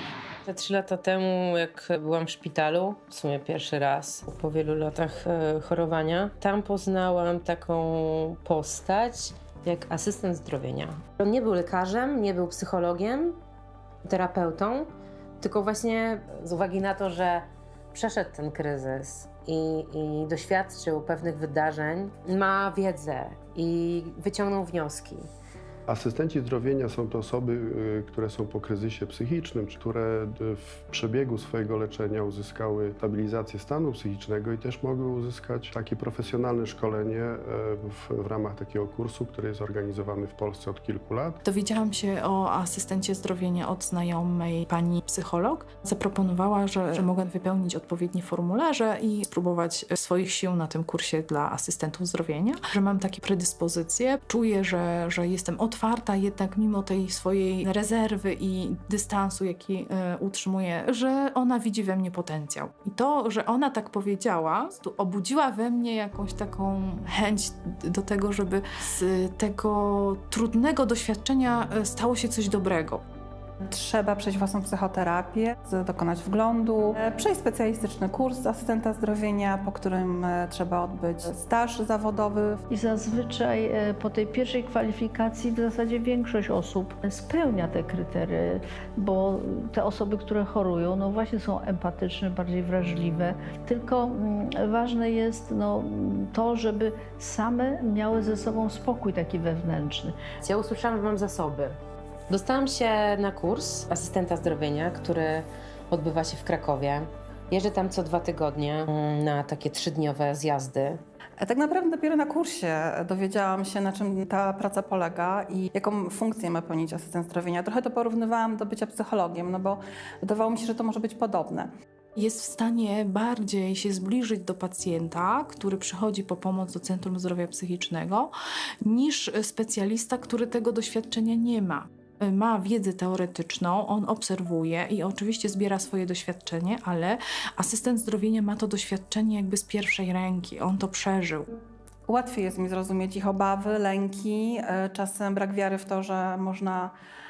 Te trzy lata temu, jak byłam w szpitalu, w sumie pierwszy raz po wielu latach e, chorowania, tam poznałam taką postać jak asystent zdrowienia. On nie był lekarzem, nie był psychologiem, terapeutą, tylko właśnie z uwagi na to, że przeszedł ten kryzys i, i doświadczył pewnych wydarzeń, ma wiedzę i wyciągnął wnioski. Asystenci zdrowienia są to osoby, y, które są po kryzysie psychicznym, które y, w przebiegu swojego leczenia uzyskały stabilizację stanu psychicznego i też mogły uzyskać takie profesjonalne szkolenie e, w, w ramach takiego kursu, który jest organizowany w Polsce od kilku lat. Dowiedziałam się o asystencie zdrowienia od znajomej pani psycholog. Zaproponowała, że, że mogę wypełnić odpowiednie formularze i spróbować swoich sił na tym kursie dla asystentów zdrowienia, że mam takie predyspozycje. Czuję, że, że jestem otwarta jednak mimo tej swojej rezerwy i dystansu, jaki e, utrzymuję, że ona widzi we mnie potencjał. I to, że ona tak powiedziała, obudziła we mnie jakąś taką chęć do tego, żeby z tego trudnego doświadczenia e, stało się coś dobrego. Trzeba przejść własną psychoterapię, dokonać wglądu, przejść specjalistyczny kurs asystenta zdrowienia, po którym e, trzeba odbyć staż zawodowy. I zazwyczaj e, po tej pierwszej kwalifikacji w zasadzie większość osób spełnia te kryteria, bo te osoby, które chorują, no właśnie są empatyczne, bardziej wrażliwe. Tylko mm, ważne jest no, to, żeby same miały ze sobą spokój taki wewnętrzny. Ja usłyszałam, że mam zasoby. Dostałam się na kurs asystenta zdrowienia, który odbywa się w Krakowie. Jeżdżę tam co dwa tygodnie mm, na takie trzydniowe zjazdy. E, Tak naprawdę dopiero na kursie dowiedziałam się, na czym ta praca polega i jaką funkcję ma pełnić asystent zdrowienia. Trochę to porównywałam do bycia psychologiem, no bo wydawało mi się, że to może być podobne. jest w stanie bardziej się zbliżyć do pacjenta, który przychodzi po pomoc do Centrum Zdrowia Psychicznego, niż specjalista, który tego doświadczenia nie ma. Ma wiedzę teoretyczną, on obserwuje i oczywiście zbiera swoje doświadczenie, ale asystent zdrowienia ma to doświadczenie jakby z pierwszej ręki, on to przeżył. Łatwiej jest mi zrozumieć ich obawy, lęki, e, czasem brak wiary w to, że można